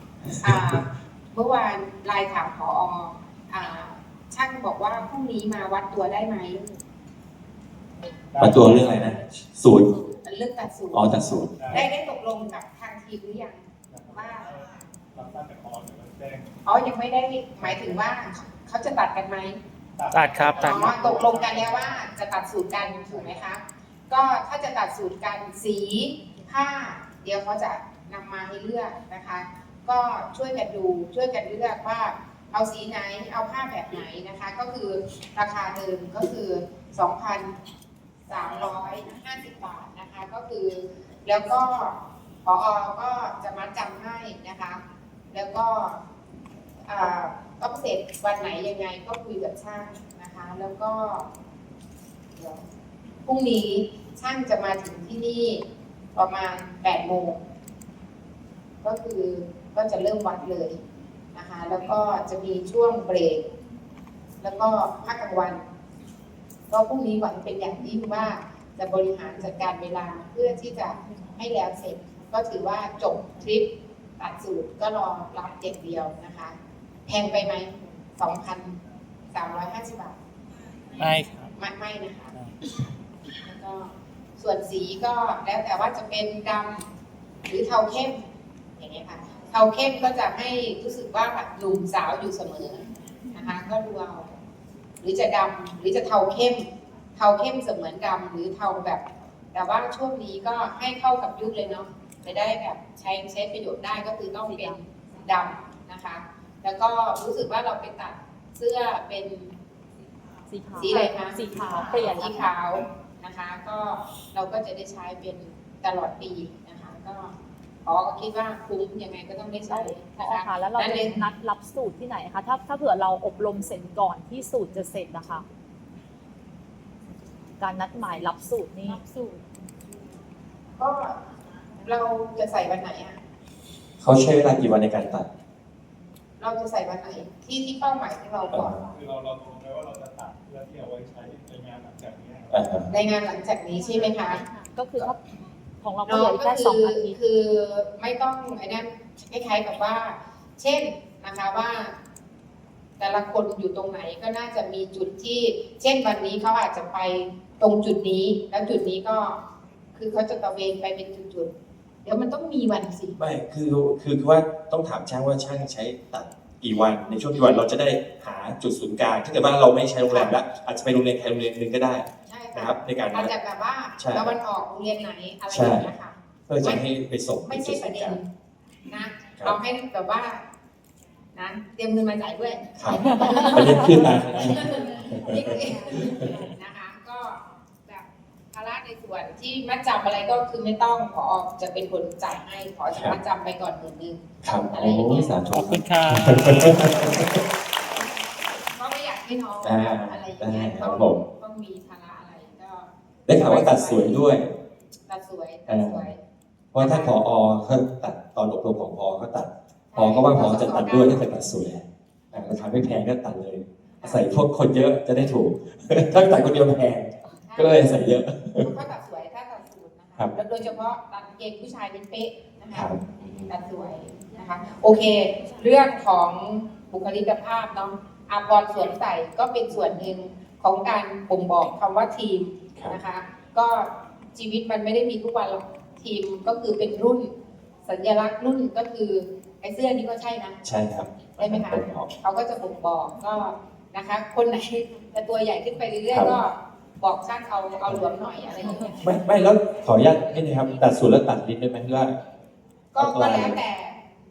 อ่าเมื่อวานไลน์ถามพออ่าช่างบอกว่าพรุ่งนี้มาวัดตัวได้ไหมมาตัวเรื่องอะไรนะ สูตรเรื่องตัดสูตรอ๋อตัดสูตร ได้ได้ตกลงกับทางทีมหรือยัง ว่า รับทราบจากออนหรือว่าแจ้งอ๋อยังไม่ได้หมายถึงว่าเขาจะตัดกันไหม ตัดครับตัดอ๋อตกลงกันแล้วว่าจะตัดสูตรกันถูกไหมคะ ก็ถ้าจะตัดสูตรกันสีผ้า เดี๋ยวเขาจะนำมาให้เลือกนะคะ ก็ช่วยกันดูช่วยกันเลือกว่าเอาสีไหนเอาผ้าแบบไหนนะคะ ก็คือราคาเดิมก็คือ 2,350 บาทนะคะ ก็คือแล้วก็พอก็จะมัดจำให้นะคะ แล้วก็อ่า ต้องเสร็จวันไหนยังไงก็คุยกับช่างนะคะ แล้วก็เดี๋ยวพรุ่งนี้ช่างจะมาถึงที่นี่ประมาณ8โมงก็คือก็จะเริ่มวัดเลยนะคะ แล้วก็จะมีช่วงเบรก แล้วก็พักกลางวัน ก็พรุ่งนี้หวังเป็นอย่างยิ่งว่าจะบริหารจัดการเวลาเพื่อที่จะให้แล้วเสร็จ ก็ถือว่าจบทริปตัดสูตรก็รอรับเจ็ดเดียวนะคะ แพงไปไหมสองพันสามร้อยห้าสิบบาท ไม่ครับ ไม่ไม่นะคะ แล้วก็ส่วนสีก็แล้วแต่ว่าจะเป็นดำหรือเทาเข้ม อย่างเงี้ยค่ะ เทาเข้มก็จะให้รู้สึกว่าแบบหนุ่มสาวอยู่เสมอนะคะ ก็ดูเอาหรือจะดำหรือจะเทาเข้ม เทาเข้มเสมือนดำหรือเทาแบบ แต่ว่าช่วงนี้ก็ให้เข้ากับยุคเลยเนาะจะได้แบบใช้ใช้ประโยชน์ได้ก็คือต้องเป็นดำนะคะ แล้วก็รู้สึกว่าเราไปตัดเสื้อเป็นสีขาวสีอะไรคะสีขาวเปลี่ยนสีขาวนะคะ ก็เราก็จะได้ใช้เป็นตลอดปีนะคะ ก็ขอก็คิดว่าคุ้มยังไงก็ต้องได้ใช้พอนะคะค่ะแล้วเรานั่นจะเองนัดรับสูตรที่ไหนคะถ้าถ้าเผื่อเราอบรมเสร็จก่อนที่สูตรจะเสร็จนะคะ การนัดหมายรับสูตรนี่สูตรก็เราจะใส่วันไหนอะเขาใช้เวลากี่วันในการตัด เราจะใส่วันไหนที่ที่เป้าหมายของเราก่อนคือเราเราตกลงไว้ว่าเราจะตัดเพื่อที่เอาไว้ใช้ในงานหลังจากนี้ครับอ่าฮะในงานหลังจากนี้ใช่ไหมคะก็คือถ้าของเราก็น้เหอลืงออีกก็แค่สคืองออาทิตย์คือไม่ต้องไอ้นั่นคล้ายๆกับว่า เช่นนะคะว่า แต่ละคนอยู่ตรงไหนก็น่าจะมีจุดที่ เช่นวันนี้เขาอาจจะไปตรงจุดนี้ แล้วจุดนี้ก็คือเขาจะตระเวนไปเป็นจุดๆ เดี๋ยวมันต้องมีวันสิไม่คือคือคือว่าต้องถามช่างว่าช่างใช้ตัดกี่วัน ในช่วงกี่วันเราจะได้หาจุดศูนย์กลางถ้าเกิดว่าเราไม่ใช้โรงแรมแล้วอาจจะไปโรงเรียนใครโรงเรียนหนึ่งก็ได้ใช่นะค่ะครับในการอาจนัดจะแบบว่าใช่ตะวันออกโรงเรียนไหนอะไรใช่อย่างเงี้ยค่ะ เพื่อจะให้ไปส่งไม่ที่ใช่จุดปศูระนย์เด็นกลางนะครับเอาให้แบบว่านะเตรียมเงินมาจ่ายด้วย ครับประเด็นขึ้นมานี่คือนะคะก็แบบภาระ ในส่วนที่มัดจำอะไรก็คือไม่ต้องขอจะเป็นคนจ่ายให้ขอจะมัดจำไปก่อนหมื่นหนึงครับ อะไรอย่างเงี้โอ้ยสาธุขอบคุณครับก็ไม่อยากให้น้องอ่าอะไรอย่างเงี้ยได้ครัต้บองผม ต้องมีภาระอะไรก็ได้ข่าวว่าตัดสวยด้วย ตัดสวยตัดสวยเพราะถ้าพอเขาตัดตอนอบรมของพอเขาตัดพอก็ว่าพอจะตัดด้วยถ้าเกิดตัดสวยอ่าราคาไม่แพงก็ตัดเลย ใส่พวกคนเยอะจะได้ถูก ถ้าตัดคนเดียวแพง ก็เลยใส่เยอะถ้าตัดสวยถ้าตัดสูตรนะครัคะบแล้วโดยเฉพาะตัดเกงผู้ชายเป็นเป๊ะนะคคะรับ ตัดสวยนะคะโอเค เรื่องของบุคลิกภาพเนาะอาพรณ์สวมใส่ก็เป็นส่วนหนึ่งของการบ่งบอกคำว่าทีมครับนะคะ ก็ชีวิตมันไม่ได้มีทุกวันหรอกทีมก็คือเป็นรุ่น สัญลักษณ์รุ่นก็คือไอ้เสื้อนี้ก็ใช่นะ ใช่ครับได้ไหมคะ ผมบอก เขาก็จะบ่งบอกก็นะคะ คนไหนจะตัวใหญ่ขึ้นไปเรื่อยครับ ๆก็ บอกช่างเอาเอาหลวมหน่อยอะไรอย่างเงี้ยไม่ไม่แล้วขออนุญาตนิดนึงครับตัดสวยแล้วตัดลิ้นด้วยไหมหรือว่าก็ก็แล้วแต่